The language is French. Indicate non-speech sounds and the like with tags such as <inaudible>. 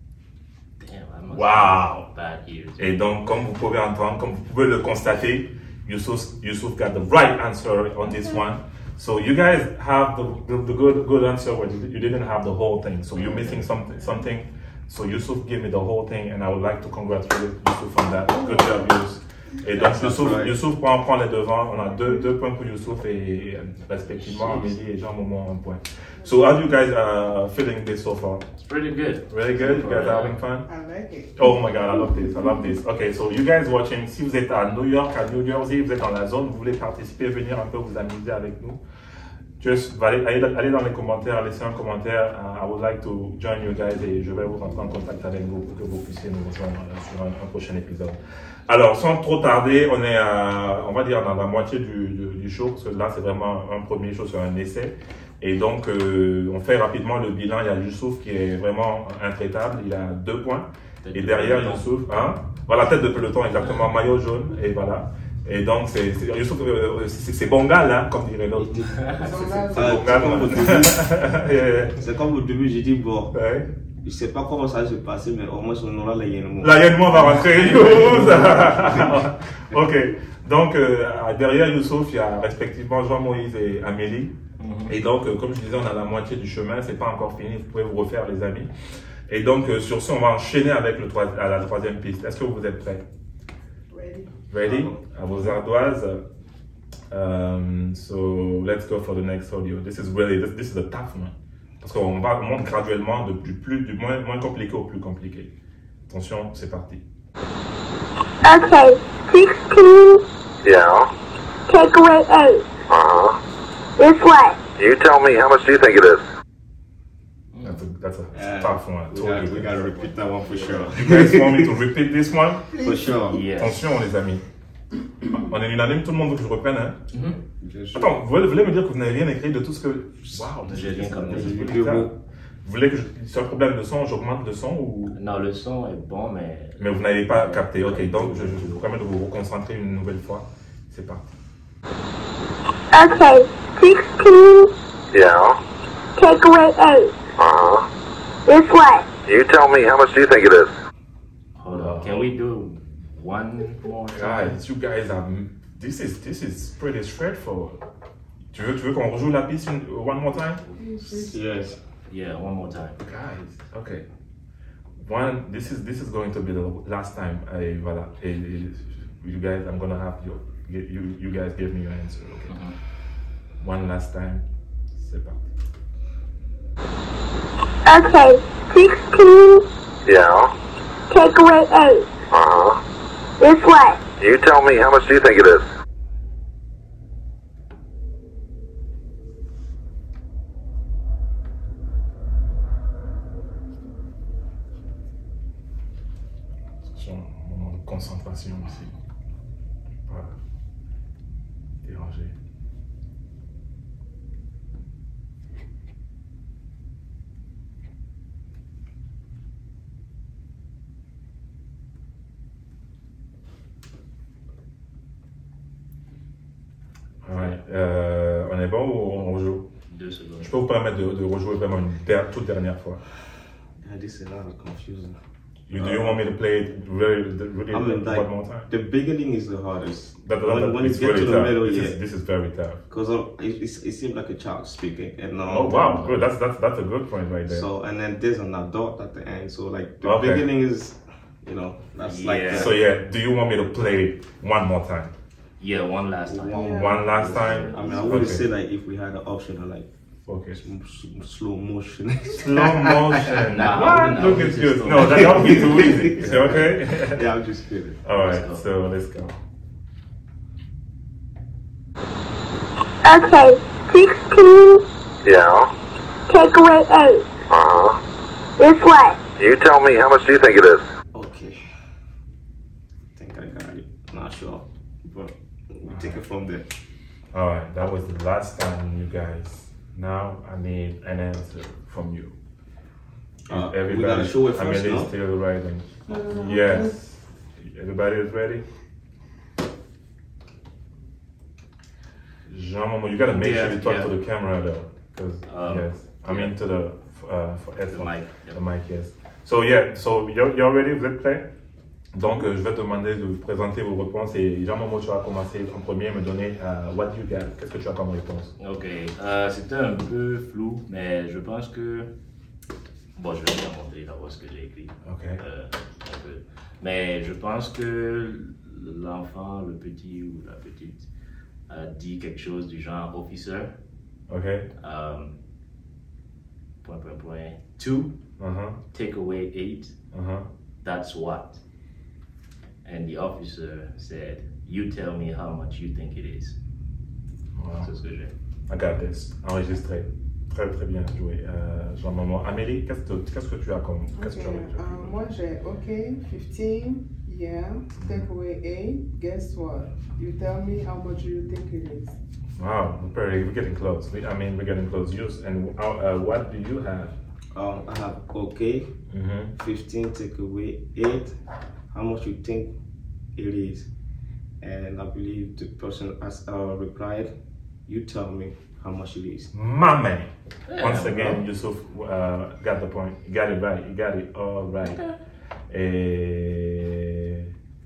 Damn, I must Wow. have bad ears. Et donc, comme vous pouvez entendre, comme vous pouvez le constater, Yusuf, Yusuf got the right answer on this one. So you guys have the, the, the good good answer, but you didn't have the whole thing. So you're missing something. Something. So Yusuf gave me the whole thing, and I would like to congratulate Yusuf on that. Good job, Yusuf. Et donc, Youssouf, prend, prend les devants. On a deux, deux points pour Youssouf et respectivement Amélie et Jean Momo un point. So, how do you guys uh, feeling this so far? It's pretty good. Really good? You guys are having fun? I like it. Oh my god, I love this, I love this. Ok, so you guys watching, si vous êtes à New York, à New Jersey, vous êtes dans la zone, vous voulez participer, venir un peu vous amuser avec nous, just allez, dans les commentaires, laissez un commentaire. Uh, I would like to join you guys et je vais vous rentrer en contact avec vous pour que vous puissiez nous rejoindre euh, sur un, un prochain épisode. Alors, sans trop tarder, on est à, on va dire dans la moitié du, du, du show, parce que là, c'est vraiment un premier show sur un essai. Et donc, euh, on fait rapidement le bilan. Il y a Youssouf qui est vraiment intraitable. Il a deux points. Et de derrière. Youssouf, hein, voilà, tête de peloton, exactement, maillot jaune, et voilà. Et donc, c'est, c'est, Youssouf, euh, c'est, c'est bon gars, là, comme dirait l'autre. C'est, comme au début. Yeah. C'est comme au début, j'ai dit, bon, Ouais. je sais pas comment ça va se passer, mais au moins on aura les yénemos. Là, Yann, moi, va rentrer. <laughs> ok. Donc, euh, derrière Youssouf, il y a respectivement Jean-Moïse et Amélie. Mhm. Et donc, euh, comme je disais, on a la moitié du chemin, c'est pas encore fini, vous pouvez vous refaire, les amis. Et donc, euh, sur ce, on va enchaîner avec le troi- à la troisième piste. Est-ce que vous êtes prêts? Ready? Ready? À vos ardoises. Um, so, let's go for the next audio. This is really, this, this is a tough one. Parce qu'on va, on monte graduellement de du plus, du moins, moins compliqué au plus compliqué. Attention, c'est parti. Okay, 16, Yeah. take away 8. Uh huh. Is what? You tell me how much do you think it is? That's a, that's a Yeah. tough one. I We gotta, you. we gotta repeat that one for sure. <laughs> You guys want me to repeat this one? For sure. Yes. Attention, les amis. On est unanime, tout le monde veut que je reprenne, hein? Bien sûr. Attends, vous voulez, vous voulez me dire que vous n'avez rien écrit de tout ce que. Waouh, J'ai rien comme Vous ça. voulez? Vous voulez que je. C'est un problème de son, j'augmente le son ou? Non, le son est bon, mais Mais vous n'avez pas capté. Ok, donc je, je vous permets de vous reconcentrer une nouvelle fois. C'est parti. Okay, 16, Yeah. take away 8. Uh huh. Is what? You tell me how much do you think it is? hold on. Can we do one more time? Guys, you guys are. This is, this is pretty straightforward. Tu veux, tu veux qu'on rejoue la piste une, one more time? Yes. Yeah, one more time. Guys, okay. One, this is this is going to be the last time. I voilà. Et, et, you guys, I'm gonna have you, you, you guys give me your answer. Okay. One last time. C'est parti. Okay, 16, Yeah. take away 8. Uh huh. Is what? You tell me how much do you think it is? C'est un moment de concentration aussi. Pas déranger. Ouais, euh, on est bon ou on rejoue Deux secondes. Je peux vous permettre de, de rejouer vraiment une der- toute dernière fois. Yeah, this is a lot of confusing. You, do you want me to play it really, really I mean, like, one more time? the beginning is the hardest. That, that, when that- when you it's get to the tough. middle, this, yeah. is, this is very tough. Because um, it, it, it seemed like a child speaking. And, um, Oh wow, good. That's that's that's a good point right there. So, and then there's an adult at the end. So, like, the Okay. beginning is, you know, that's like the- So yeah, do you want me to play it one more time? Yeah, one last time. One- One last time. I mean, I would Okay. say, like, if we had an option of, like, Okay. s- s- slow motion. <laughs> Slow motion. Nah, I what? wouldn't- I Look, it's good. No, that that would be too easy. Is it okay? <laughs> yeah, I'm just kidding. All Let's go. So let's go. Okay, 16, Yeah. take away 8. Uh huh. Is what? You tell me how much do you think it is? Okay. I think I got it. Not sure. But we'll take it from there. All right. That was the last time, you guys. Now I need an answer from you. Uh, Is we gotta show it first, Amelie's no? still writing. Uh, Yes. Everybody is ready? Jean Momo, you gotta make Yeah, sure you talk yeah. to the camera though. Because, Um, yes. I mean to the, uh, for The headphone. mic. The mic, yes. So, yeah, so you're, you're ready? Vous êtes prêts? Donc, euh, je vais te demander de présenter vos réponses et Jean Momo, tu vas commencer en premier, me donner euh, what you got. Qu'est-ce que tu as comme réponse? Ok, euh, c'était un peu flou, mais je pense que. Bon, je vais bien montrer d'abord ce que j'ai écrit. Ok. Euh, un peu. Mais je pense que l'enfant, le petit ou la petite a dit quelque chose du genre officer, OK. um, point, point, point, two, Uh-huh. take away eight, Uh-huh. that's what? And the officer said, you tell me how much you think it is. Wow. C'est ce que j'ai. I got this. Enregistré. Très, très bien joué, euh, Jean-Maman. Amélie, qu'est-ce que, qu'est-ce que tu as comme Ok, qu'est-ce que tu as tu euh, moi j'ai OK, 15, yeah, take away 8, guess what? You tell me how much you think it is. Wow, we're we're getting close. We, I mean, we're getting close. Use and uh, uh, what do you have? Um, I have okay, Mm-hmm. 15 take away 8. How much you think it is? And I believe the person has uh, replied, you tell me how much it is. My man. Yeah, Once bro. again, Yusuf uh, got the point. You got it right. You got it all right. Et,